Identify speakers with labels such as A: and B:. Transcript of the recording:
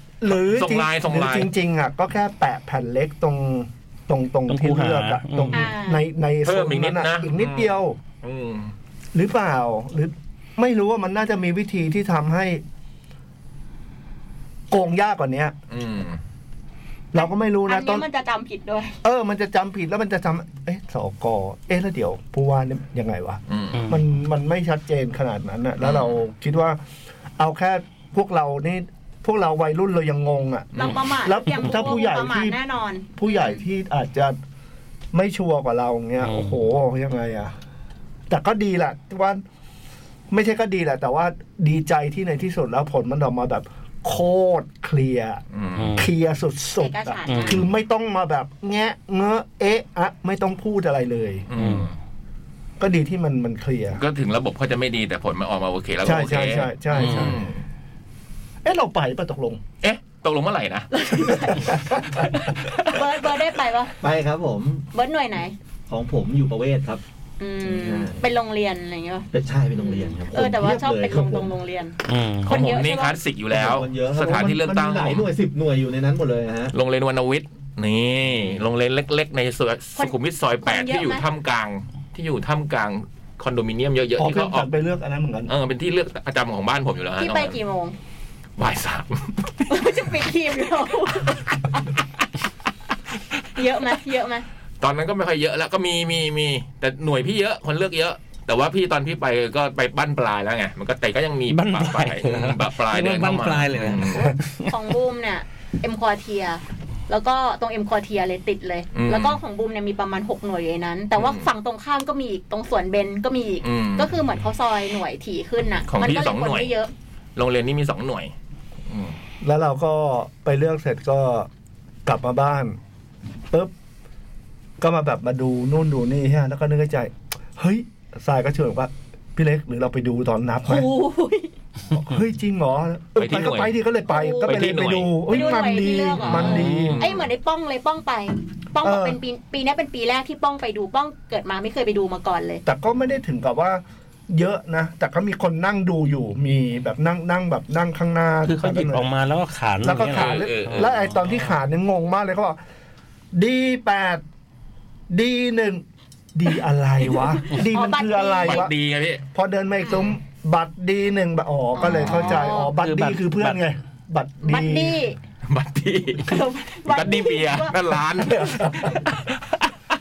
A: หรือ
B: ส่งไลน์ส่งไลน์
A: จริงจริงๆอ่ะก็แค่แปะแผ่นเล็กตรงตรงตรง
C: ตรง
A: ที่
C: คูหา
A: เลือกอะ
C: อืม
A: ตรง
D: อ่า
A: ในใน
B: เพิ่มอีกนิดนะ
A: ส่วอีกนิดเดียว
B: อืม
A: หรือเปล่า หรือไม่รู้ว่ามันน่าจะมีวิธีที่ทำให้ โกงยากกว่าเนี้ย
B: อืม
A: เราก็ไม่รู้
D: อั
A: นะ
D: น
A: ต้
D: เนี้
A: น
D: ยมันจะจำผิดด้วย
A: เออ มันจะจำผิดแล้วมันจะจำเอ๊ะสอกอเอ๊ะแล้วเดี๋ยวผู้ว่าเนี่ยยังไงวะ
B: อืม
C: อืม
A: มันมันไม่ชัดเจนขนาดนั้นนะแล้ว
B: อืม
A: เราคิดว่า เอาแค่พวกเรานี่ พวกเราวัยรุ่นเรายังงงอ่ะ
D: เราประมาท
A: แล้ว
D: อย่าง
A: ถ้าผู้ใหญ่
D: ประมาท
A: ที่
D: แน่นอน
A: ผู้ใหญ่ที่อาจจะไม่ชัวร์กว่าเราเงี้ย
C: อืม
A: โอ้โหยังไงอะแต่ก็ดีแหละว่าไม่ใช่ก็ดีแหละ แต่ว่าดีใจที่ในที่สุดแล้วผลมันออกมาแบบ โคตรเคลียร์
B: อืม
C: อืม
A: เคลียร์สุด
D: เอก
A: ๆอะ
D: สาร
A: คือไม่ต้องมาแบบ แงะเงอะเอ๊ะอะไม่ต้องพูดอะไรเลย
B: อืม
A: ก็ดีที่มันมันเคลียร์
B: ก็ถึงระบบเขาจะไม่ดีแต่ผลมันออกมาโอเคแล้วก็
A: ใช่
B: โอเค
A: ใช่ใช่ใช่ใช่
B: อืม
A: เอ๊ะเราไปปะตกลง
B: เอ๊ะตกลงเมื่อไหร่นะ
D: เบิร์ดเบิร์ดได้ไปปะ
E: ไปครับผม
D: เบิร์ดหน่วยไหน
E: ของผมอยู่ประเวศครับ
D: อื
E: ใช่
D: มเป็นโรงเรียนอะไรอย่างเงี้ยป่ะ
E: เป็นใช่เป็นโรงเรียนครับ
D: เออแต่ว่า
E: ค
D: ชอบเป็นโรงตรง
E: ล
D: โรงเรียน
C: อืม
B: ของผ
D: คนเย
B: ม
D: อะ
B: นี่
D: ใช่ปะ
B: คลาสสิกอยู่แล้ว
E: คนเยอะครับ
B: สถานที่เลือกตั้ง
E: มันมีหลายหน่วยสิบหน่วยอยู่ในนั้นหมดเลยฮะ
B: โรงเรียนวรรณวิทย์นี่โรงเรียนเล็ก ๆ ในสวนสุขุมวิทซอยแปด
D: คนเยอะ
B: ที่อยู่
D: ไหม
B: ท่ามกลาง ที่อยู่ท่ามกลางคอนโดมิเนียมเยอะ
A: อ๋
B: ๆ
A: อ
B: ที่
A: เพิ่
B: เขา
A: ง
B: อ
A: ตั
B: อก
A: ดไปเลือกอันนั้นเหมือนกัน
B: เออเป็นที่เลือกประจำของบ้านผมอยู่แล้วฮะ
D: ที่
B: ตรง
D: ไป
B: นั้น
D: กี่โมง
B: บ่ายสาม
D: จะปิดทีมอยู่แล้ว เยอะไหมเยอะไหม
B: ตอนนั้นก็ไม่ค่อยเยอะแล้วก็มีมีมีแต่หน่วยพี่เยอะคนเลือกเยอะ แต่ว่าพี่ตอนพี่ไปก็ไปบ้านปลายแล้วไงมันก็แต่ก็ยังมี
C: บั้นปลาย
B: อืมบั้นปลายเดินเข้ามา
C: เรียกว่าบั้นปลายเลยนะ
D: ของบูมเนี่ยเอ็มคอเทีย แล้วก็ตรงเอ็มคอเทียเลยติดเลย
B: อืม
D: แล้วก็ของบูมเนี่ยมีประมาณ 6 หน่วยอยู่ในนั้น แต่ว่า
B: อืม
D: ฝั่งตรงข้ามก็มีอีกตรงสวนเบนก็มีอีก
B: อืม
D: ก็คือเหมือนเขาซอยหน่วยถี่ขึ้นน่ะ
B: ของ
D: มั
B: พี่
D: ก็เล
B: สอง
D: ค
B: หน่วย
D: ไม่เยอะ
B: โรงเรียนนี้มีสองหน่วยอืม
A: แล้วเราก็ไปเลือกเสร็จก็กลับมาบ้านปุ๊บก็มาแบบมาดูนู่นดูนี่ฮะแล้วก็นึกในใจ เฮ้ยทรายก็ชวนบอกว่าพี่เล็กหรือเราไปดูตอนนับไหม
D: โอ้ย
A: บอกเฮ้ยจริงเหรอเออ
B: ไปที่
A: ไป
B: ห
A: ก็
B: น่วย
A: ไปดิก็เลยไป ก็ไป
B: ไปที่ห
A: เลย
B: น่
A: ไป
B: วย
A: ดูเฮ้ย
D: ไปดูหน่วย
A: มันดี
D: ที่เลือกเหรอ
A: มันดี
D: ไอ้ยเหมือนไอ้ป้องเลยป้องไป ป้องบอก
A: เออ
D: เป็นปีปีนี้เป็นปีแรกที่ป้องไปดูป้องเกิดมาไม่เคยไปดูมาก่อนเลย
A: แต่ก็ไม่ได้ถึงกับว่า เยอะนะแต่ก็มีคนนั่งดูอยู่ มีแบบนั่งนั่งแบบนั่งข้างหน้า
C: คือเขาหยิบออกมาแล้วก็ขาน
A: แล้วก็
C: อย่งเงี้ย
A: ขา
B: ด
A: น
C: เหรอ
B: เออเออ
A: แล้วไอ้ตอนที่ขาดเนี่ยงงมากเลยเขาบอกดีแปดดีหนึ่งดีอะไรวะ ดีมันคืออะไร
B: บัต
A: วะ
B: รดีไงพี่
A: พอเดินมาอีกซุ้มบัตรดีหนึ่งแบบอ๋อก็เลยเข้าใจอ๋อบัตรดีคือเพื่อนไง บัตร
D: บัด
A: ดี
D: ดี้
B: บัตรดี บัตรดีเบียร์นั่นร้าน